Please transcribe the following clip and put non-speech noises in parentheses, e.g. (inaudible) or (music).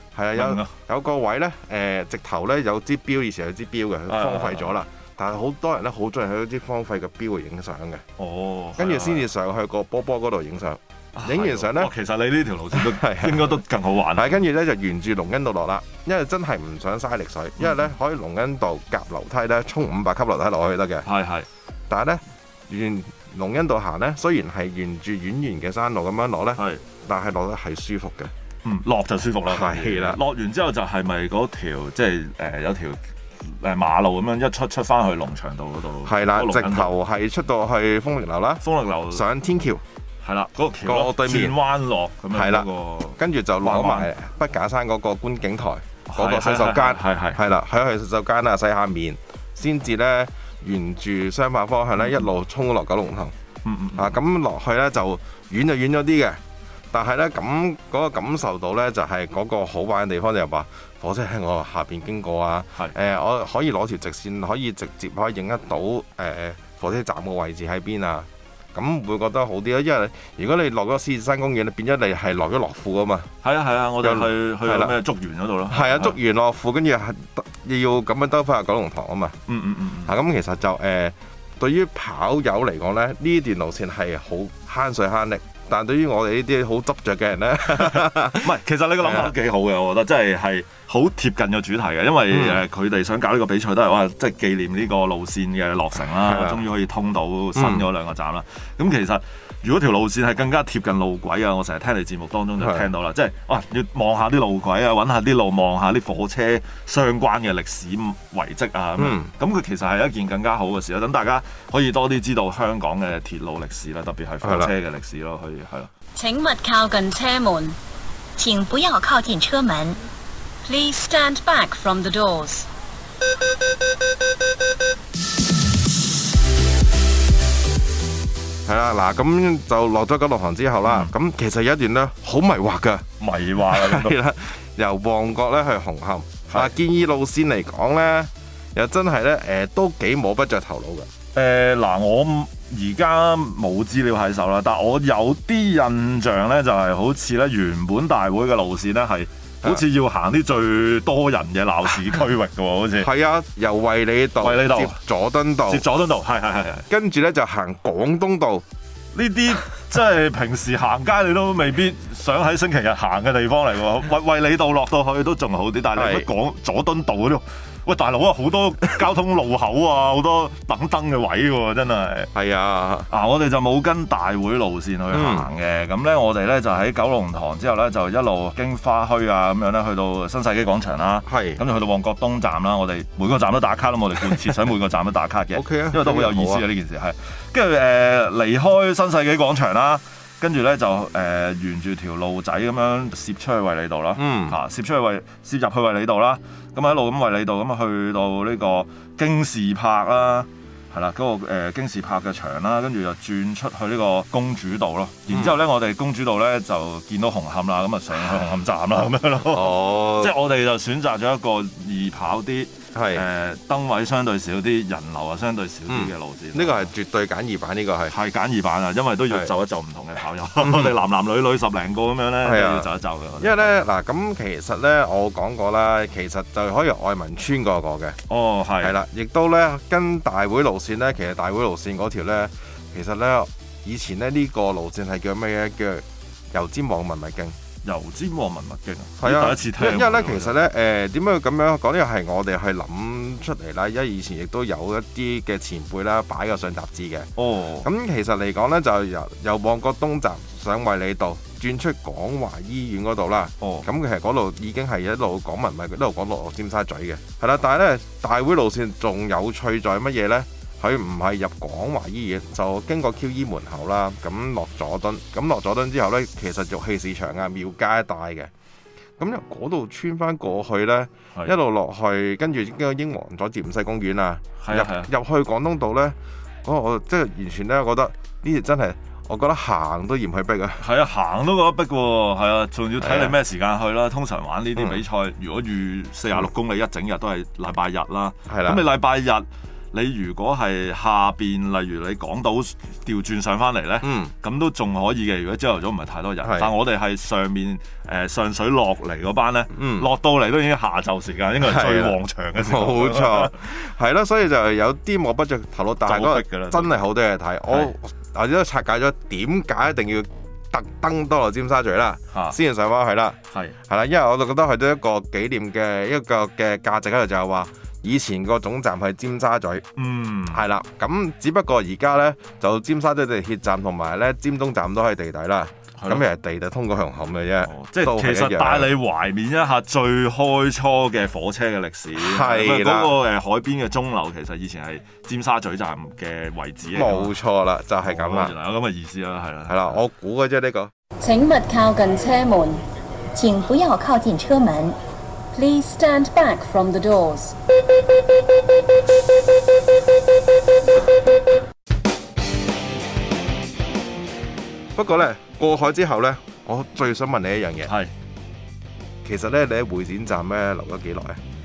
係啊，明有啊有個位咧，誒、直頭咧有支標，以前有支標嘅，啊荒廢咗啦。但係好多人咧好中意喺支荒廢嘅標度影相嘅，哦，跟住係啊先至上去個波波嗰度影相。係啊影完相呢哇其實你呢條路線都 (laughs) 係啊應該都更好玩啊但係跟住咧就沿住龍恩道落啦，因為真係唔想嘥力水，嗯因為咧可以龍恩道夾樓梯咧，衝五百級樓梯落去得嘅。係係，但係咧沿龍恩道行咧，雖然係沿住遠遠嘅山路咁樣落咧，係但係落得係舒服嘅。嗯落就舒服啦，係啦落完之後就係咪嗰條即係誒有條誒馬路咁樣一出出翻去農場道嗰度，係啦嗰，個直龍筋道嗯頭係出到去風力樓啦，風力樓上天橋，係啦，嗰個橋咯個對面轉彎落咁樣係啦嗰個。跟住就攞埋筆架山嗰個觀景台嗰個洗手間，係係係係啦，喺去洗手間啊洗下面，先至咧沿住相反方向咧一路衝落九龍塘。嗯嗯嗯啊，咁落去咧就遠就遠咗啲嘅，但係咧咁嗰個感受到咧就係、嗰個好玩嘅地方就係話火車喺我下邊經過啊，誒係、我可以攞條直線可以直接可以影得到誒、火車站嘅位置喺邊啊，咁會覺得好啲咯，因為如果你落咗獅子山公園，你變咗你係落咗樂富啊嘛，係啊係啊，我哋去去係啦到咩竹園嗰度咯。係啊，捉完樂富跟住係得要咁樣兜翻去九龍塘啊嘛，嗯嗯嗯嗯，啊咁其實就誒、對於跑友嚟講咧，呢段路線係好慳水慳力，但對於我哋呢 (laughs) 啲好執着嘅人咧，唔係，其實你個諗法啊都幾好嘅，我覺得真係係好貼近個主題嘅，因為嗯誒佢哋想搞呢個比賽都係哇，即係紀念呢個路線嘅落成係啊嗯啦，終於可以通到新嗰兩個站啦。咁其實如果條路線係更加貼近路軌啊，我成日聽你節目當中就係聽到啦，即係哇要望下啲路軌啊，揾下啲路，望下啲火車相關嘅歷史遺跡啊咁樣嗯咁佢其實係一件更加好嘅事啊啦，等大家可以多啲知道香港嘅鐵路歷史啦，特別係係火啦車嘅歷史咯，可以係咯。請勿靠近車門。请不要靠近车门。 Please stand back from the doors. 係啦，嗱咁就落咗九龍塘之後啦，咁、嗯其實有一段咧好迷惑㗎，迷 (laughs) 啊話啦，係啦，由旺角咧去紅磡，啊建議路線嚟講咧，又真係咧誒都幾摸不着頭腦㗎，嗯誒呃嗱、我唔而家冇資料喺手啦，但我有啲印象呢，就係、好似呢原本大會嘅路線呢，係好似要行啲最多人嘅鬧市區域嘅喎，好 (laughs) 似係啊，由衛理道衛理道接佐敦道接，佐敦道，係係係係。跟住咧就行廣東道，呢啲即係平時行街你都未必想喺星期日行嘅地方嚟喎， (laughs) 為為你道落到去都仲好啲，但係你係乜講佐敦道嗰度，喂大佬啊，好多交通路口啊，好多等燈嘅位喎，真係。係啊，啊，我哋就冇跟大會路線去行嘅，咁呢，我哋呢就喺九龍塘之後呢，就一路經花墟啊咁樣呢，去到新世紀廣場啦。係咁就去到旺角東站啦，我哋每個站都打卡啦，我哋貫徹想每個站都打卡 (laughs) 嘅 OK 啊因為都好有意思好啊嘅呢件事係。跟住誒離開新世紀廣場啦，跟住咧就誒、呃沿住條路仔咁樣攝出去衛理道啦，嚇、啊嗯攝出去衛攝入去衛理道啦，咁一路咁衛理道咁去到呢個京士柏啦。係啦，嗰、個、呃、京士柏嘅場啦，跟住又轉出去呢個公主道咯。然之後咧，我哋公主道咧就見到紅磡啦，咁啊上去紅磡站啦，咁樣咯。哦，即係我哋就選擇咗一個易跑啲、誒、係燈位相對少啲、人流啊相對少啲嘅路線。嗯呢個係絕對簡易版，呢個係。係簡易版啊，因為都要係就一就唔同嘅跑友， (laughs) 我哋男男女女十零個咁樣咧，都係啊要就一就嘅。我哋因為咧嗱，咁其實咧我講過啦，其實就可以由愛民村過過嘅，哦係係啦，亦都咧跟大會路線咧，其實大會路線嗰條咧，其實咧以前咧呢、個路線係叫咩咧？叫油尖旺文物徑，油尖旺文物徑啊，係啊，第一次聽喎。因因為咧我覺其實得咧誒點解要咁樣講？呢個係我哋去諗出嚟啦，因為以前亦都有一啲嘅前輩啦擺過上雜誌嘅。哦，咁其實嚟講咧，就由由旺角東站上衛理道轉出廣華醫院嗰度啦。哦咁其實嗰度已經係一路講文物，一路講落尖沙咀嘅，係啦。但係咧，大會路線仲有趣在乜嘢呢？佢唔係入廣華醫院，就經過 QE 門口啦，咁落佐敦，咁落佐敦之後呢，其實玉器市場啊、廟街一帶嘅，咁由嗰度穿翻過去呢，係一路落去，跟住經過英皇佐治五世公園啊，入係啊係啊，入去廣東道呢，嗰個我即係完全呢，我覺得呢條真係，我覺得行都嫌佢逼啊！係啊，行都覺得逼喎，係啊，仲要睇係啊你咩時間去啦。通常玩呢啲嗯比賽，如果預四廿六公里一整日都係禮拜日啦。係咁啦你，禮拜日你如果係下邊，例如你港島調轉上翻嚟咧，嗯，咁都仲可以嘅。如果朝頭早唔係太多人係，但我哋係上面誒、呃上水落嚟嗰班咧，嗯落到嚟都已經下晝時間，應該係最係啊旺場嘅時 (laughs) 候。冇錯，係啦，所以就有啲摸不着頭腦，但係就好嗰逼㗎啦個真係好多嘢睇。係我我都拆解咗點解一定要特登多落尖沙咀啦，嚇，先至上翻去啦。啊係係啦，因為我就覺得佢都一個紀念嘅一個嘅價值喺度，就係話以前個總站係尖沙咀，嗯係啦，咁只不過而家呢，就尖沙咀地鐵站同埋呢尖東站都喺地底啦，係咁咯其實地底通過紅磡嘅啫哦，即都係其係一實樣帶你懷緬一下最開初嘅火車嘅歷史，係因為嗰啦個誒海邊嘅鐘樓其實以前係尖沙咀站嘅位置嚟㗎嘛冇錯啦，就係咁哦原啦，來有咁嘅意思啦，係啦，係啦，我估嘅啫呢個。請勿靠近車門。请不要靠近车门。 Please stand back from the doors. 不過呢，過海之後呢，我最想問你一樣嘢，係其實呢，你喺會展站呢留咗幾耐啊？